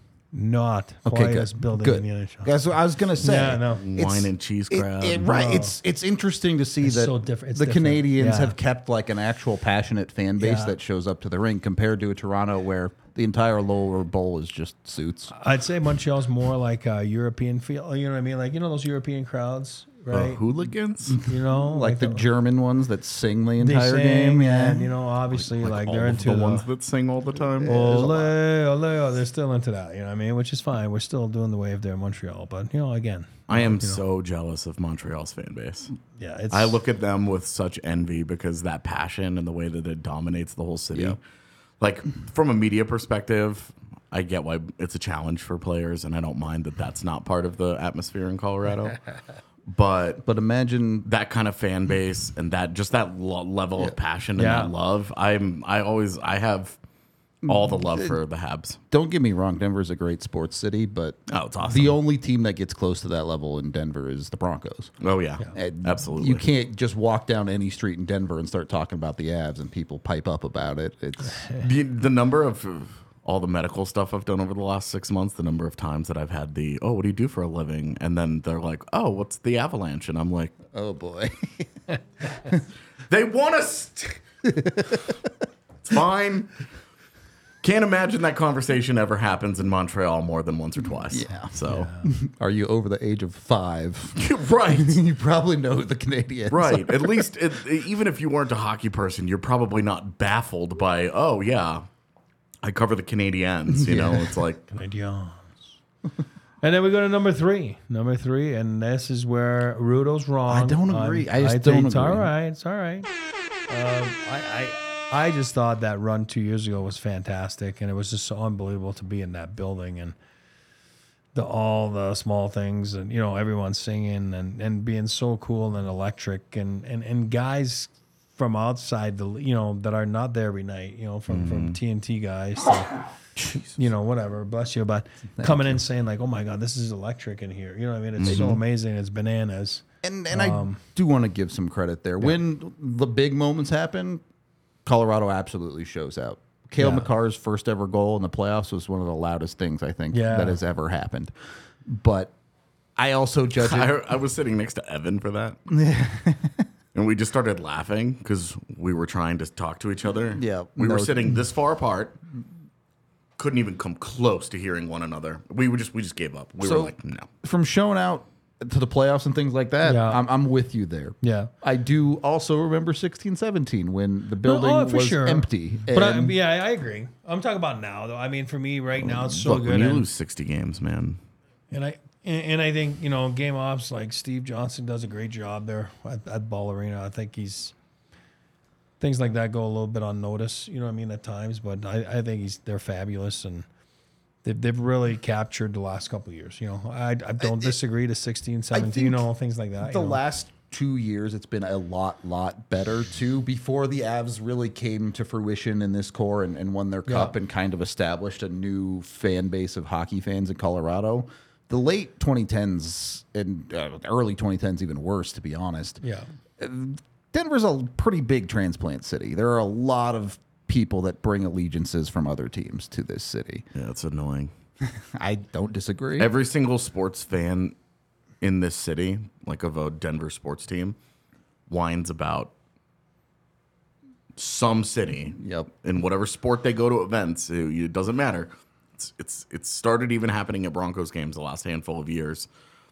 Not Okay, quietest good. building Good. in the NHL. That's what I was gonna say. Yeah, no. It's- Wine and cheese it- crowd. it- right. Bro. It's it's interesting to see It's that so different. It's the different. Canadians Yeah. have kept like an actual passionate fan base Yeah. that shows up to the rink compared to a Toronto where the entire lower bowl is just suits. I'd say Montreal's more like a European feel. You know what I mean? Like you know those European crowds, Right? hooligans? you know, Like the German ones that sing the entire they game. Yeah. and you know, obviously, like, all they're of into the the, ones that sing all the time. ole, ole, oh, they're still into that. You know what I mean? Which is fine. We're still doing the wave there in Montreal, but you know, again, I am so jealous of Montreal's fan base. yeah, it's I look at them with such envy because that passion and the way that it dominates the whole city. Yeah. Like from a media perspective, I get why it's a challenge for players, and I don't mind that that's not part of the atmosphere in Colorado. but But imagine that kind of fan base and that just that lo- level of passion and Yeah. that love, I'm I always I have all the love mm, for the Habs. don't get me wrong, Denver's a great sports city, but Oh, it's awesome. the only team that gets close to that level in Denver is the Broncos. oh yeah, And absolutely. You can't just walk down any street in Denver and start talking about the Avs and people pipe up about it. It's The, the number of all the medical stuff I've done over the last six months, the number of times that I've had the, oh, what do you do for a living? And then they're like, oh, what's the avalanche? And I'm like, oh boy. they want us. it's fine. Can't imagine that conversation ever happens in Montreal more than once or twice. Yeah. So, Are you over the age of five? right. you probably know the Canadiens. Right. At least, it, even if you weren't a hockey person, you're probably not baffled by, oh, yeah, I cover the Canadiens. You know, it's like, Canadiens. and then we go to number three. Number three, and this is where Rudo's wrong. I don't on- agree. I just don't It's agree. right. It's all right. Um, I, I I just thought that run two years ago was fantastic, and it was just so unbelievable to be in that building and the all the small things, and you know everyone singing and, and being so cool and electric, and, and and guys from outside the you know that are not there every night, you know from from mm-hmm. TNT guys. to, you know, whatever, bless you, but coming in saying like, "Oh my God, this is electric in here." You know, what I mean, it's so mm-hmm. amazing. It's bananas. And and I um, do want to give some credit there. When the big moments happen, Colorado absolutely shows out. Cale Yeah. Makar's first ever goal in the playoffs was one of the loudest things I think Yeah. that has ever happened. But I also judge it. I, I was sitting next to Evan for that. and we just started laughing because we were trying to talk to each other. Yeah, We were no- sitting mm. this far apart. Couldn't even come close to hearing one another. We were just we just gave up. We So- were like, no. from showing out to the playoffs and things like that, Yeah. I'm, I'm with you there. Yeah. I do also remember 16 17 when the oh, building oh, for was sure. empty. But I, and- yeah, I agree. I'm talking about now, though. I mean, for me, right now, it's so Look, good. when you and- lose sixty games, man. And I and, and I think you know game ops like Steve Johnson does a great job there at, at Ball Arena. I think he's things like that go a little bit unnoticed. You know what I mean at times, but I, I think he's they're fabulous and they've, they've really captured the last couple of years. You know, I, I don't disagree to 16, 17, you know, things like that. the you know. last two years it's been a lot lot better too before the avs really came to fruition in this core and, and won their cup Yeah. and kind of established a new fan base of hockey fans in colorado the late 2010s and uh, early 2010s even worse to be honest yeah. denver's a pretty big transplant city there are a lot of people that bring allegiances from other teams to this city Yeah, it's annoying. i don't disagree Every single sports fan in this city, like of a Denver sports team, whines about some city. Yep. In whatever sport they go to events, it, it doesn't matter. It's it's it's started even happening at Broncos games the last handful of years,